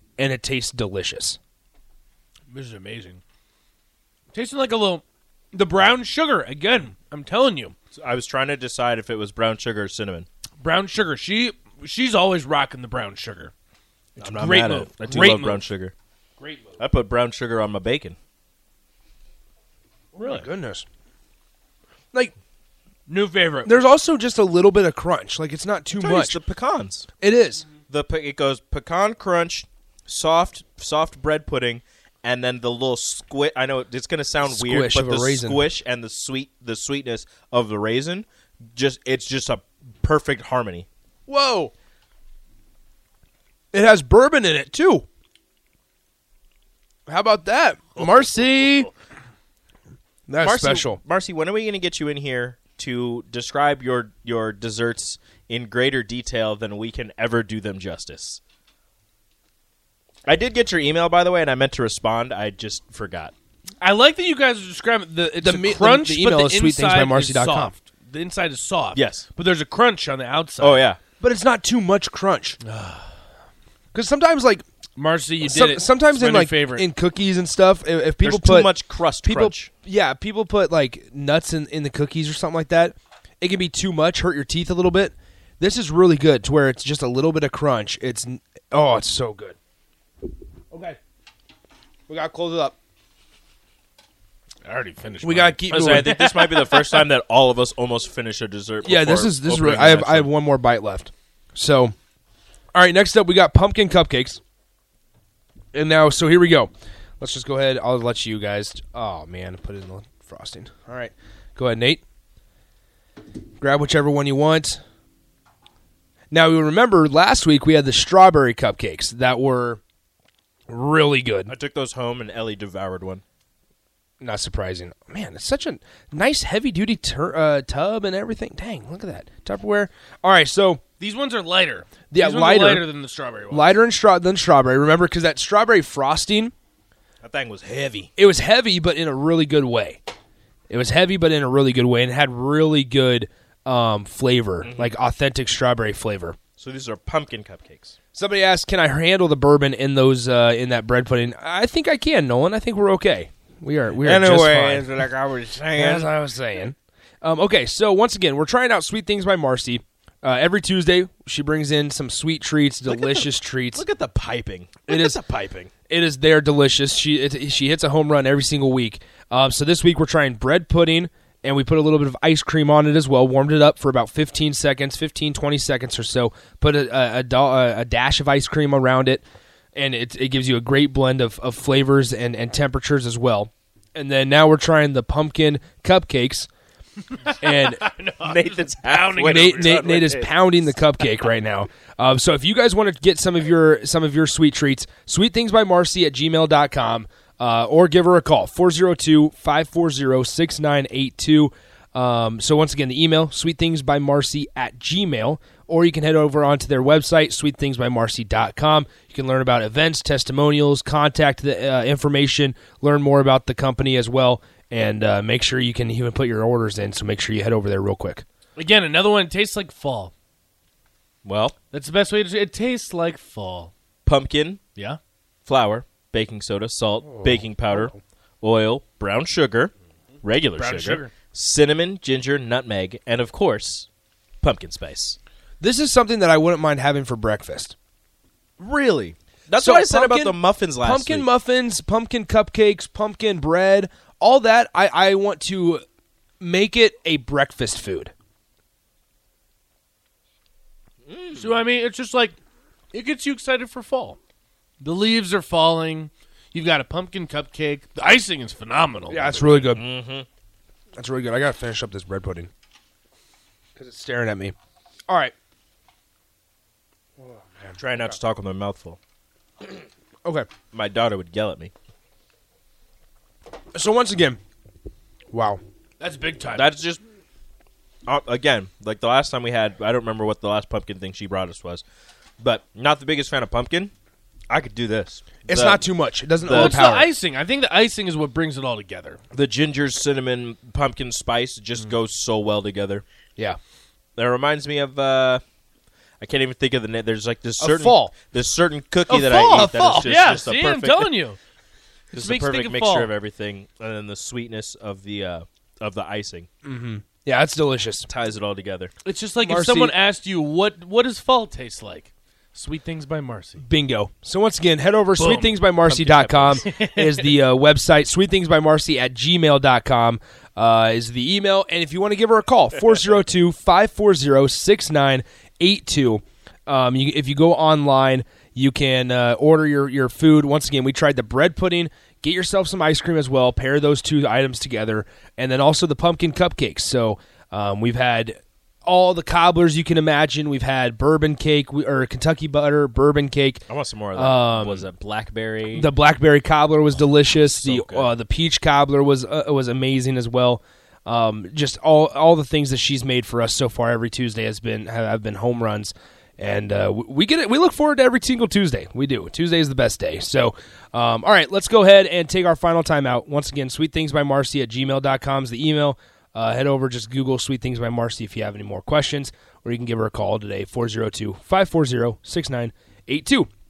and it tastes delicious. This is amazing. Tasting like a little the brown sugar again. I'm telling you, I was trying to decide if it was brown sugar or cinnamon. brown sugar. She she's always rocking the brown sugar. It's I'm not great mad at move. it. I do great love move. brown sugar. Great move. I put brown sugar on my bacon. Really goodness. Like new favorite. there's also just a little bit of crunch. Like it's not too Tell you, it's much. the pecans. it is. The pe- it goes pecan crunch, soft soft bread pudding, and then the little squish. I know it's gonna sound weird, Squish but of a the raisin. squish and the sweet the sweetness of the raisin, just it's just a perfect harmony. Whoa. It has bourbon in it too. How about that, Marcy? That's Marcy, special. Marcy, when are we going to get you in here to describe your your desserts in greater detail than we can ever do them justice? I did get your email by the way, and I meant to respond. I just forgot. I like that you guys are describing the it's The a me- the- crunch, the email but is the inside is sweetthingsbymarcy.com. soft. The inside is soft. Yes. but there's a crunch on the outside. Oh yeah. but it's not too much crunch. Because sometimes, like Marcy, you did some- it. sometimes It's my in new like favorite. in cookies and stuff, if, if people There's too put much crust people, crunch. yeah, people put like nuts in in the cookies or something like that. It can be too much, hurt your teeth a little bit. This is really good to where it's just a little bit of crunch. It's n- oh, it's so good. okay, We gotta close it up. I already finished. We mine. gotta keep. I, was Moving. like, I think this might be the first time that all of us almost finish a dessert. yeah, this before is this is. opening Really, the I have next I have one. one more bite left. So, all right, next up we got pumpkin cupcakes. And now, so here we go. Let's just go ahead. I'll let you guys. Oh man, put it in the frosting. All right, go ahead, Nate. Grab whichever one you want. Now you remember last week we had the strawberry cupcakes that were really good. I took those home and Ellie devoured one. Not surprising. Man, it's such a nice heavy duty tur uh, tub and everything. Dang, look at that Tupperware. All right, so These ones are lighter. Yeah, These ones are lighter. lighter than the strawberry one. lighter and straw than strawberry. Remember, because that strawberry frosting, That thing was heavy. it was heavy, but in a really good way. It was heavy, but in a really good way, and it had really good um, flavor, like authentic strawberry flavor. So these are pumpkin cupcakes. Somebody asked, "Can I handle the bourbon in those uh, in that bread pudding?" I think I can, Nolan. I think we're okay. We are. We are just fine. like I was As saying, I was saying. Um, okay, so once again, we're trying out Sweet Things by Marcy. Uh, every Tuesday, she brings in some sweet treats, delicious treats. look at the piping. It Look is- at the piping. it is there delicious. She it, she hits a home run every single week. Um, so this week we're trying bread pudding and we put a little bit of ice cream on it as well. Warmed it up for about 15 seconds, 15 20 seconds or so. Put a a, a, da- a dash of ice cream around it and it, it gives you a great blend of, of flavors and, and temperatures as well. And then now we're trying the pumpkin cupcakes. And Nathan's halfway. Nate, done Nate, with Nate is it. pounding the cupcake right now. Um, so if you guys want to get some of your some of your sweet treats, sweet things by Marcy at gmail.com uh, or give her a call 402-540-6982. Um, so once again, the email sweet things by Marcy at gmail or you can head over onto their website sweetthingsbymarcy.com. You can learn about events, testimonials, contact the uh, information, learn more about the company as well. And uh, make sure you can even put your orders in. So make sure you head over there real quick. Again, another one. It tastes like fall. Well, That's the best way to. It tastes like fall. pumpkin, Yeah. flour, baking soda, salt, baking powder, oil, brown sugar, regular Brown sugar. cinnamon, ginger, nutmeg, and of course, pumpkin spice. This is something that I wouldn't mind having for breakfast. Really? That's So what I said pumpkin- about the muffins last pumpkin week. muffins, pumpkin cupcakes, pumpkin bread, all that. I, I want to make it a breakfast food. So I mean, it's just like it gets you excited for fall. The leaves are falling. You've got a pumpkin cupcake. The icing is phenomenal. Yeah, that's really good. Mm-hmm. That's really good. I gotta finish up this bread pudding because it's staring at me. All right. I'm trying not to talk with my mouth full. Okay. My daughter would yell at me. So once again, wow. that's big time. That's just uh, again like the last time we had. I don't remember what the last pumpkin thing she brought us was, but not the biggest fan of pumpkin. I could do this. It's The- not too much. It doesn't the- well, it's the overpower. it. icing. I think the icing is what brings it all together. the ginger, cinnamon, pumpkin spice just Mm. goes so well together. Yeah. That reminds me of uh I can't even think of the name. There's like this A certain fall. this certain cookie that I fall, eat that is fall. just, yeah, just see, a I'm perfect, telling you. just makes you a think perfect of mixture fall. of everything, and then the sweetness of the uh of the icing Yeah, that's delicious. ties it all together. It's just like Marcy- if someone asked you what what does fall taste like. Sweet things by Marcy. Bingo. So once again, head over to sweetthingsbymarcy.com is the uh, website. Sweetthingsbymarcy at gmail.com uh, is the email. And if you want to give her a call, 402 540 6982. If Um, you go online, you can uh, order your, your food. Once again, we tried the bread pudding. Get yourself some ice cream as well. Pair those two items together. And then also the pumpkin cupcakes. So um, we've had all the cobblers you can imagine. We've had bourbon cake we- or Kentucky butter bourbon cake. I want some more of that. Um, was that blackberry? The blackberry cobbler was delicious. the good. uh, the peach cobbler was uh, was amazing as well. Um, just all all the things that she's made for us so far every Tuesday has been have, have been home runs, And uh, we- we get it. We look forward to every single Tuesday. We do. Tuesday is the best day. So, um, all right, let's go ahead and take our final timeout. Once again, sweet things by Marcy at gmail.com is the email. Uh, head over, just Google Sweet Things by Marcy if you have any more questions, or you can give her a call today, 402 540 6982.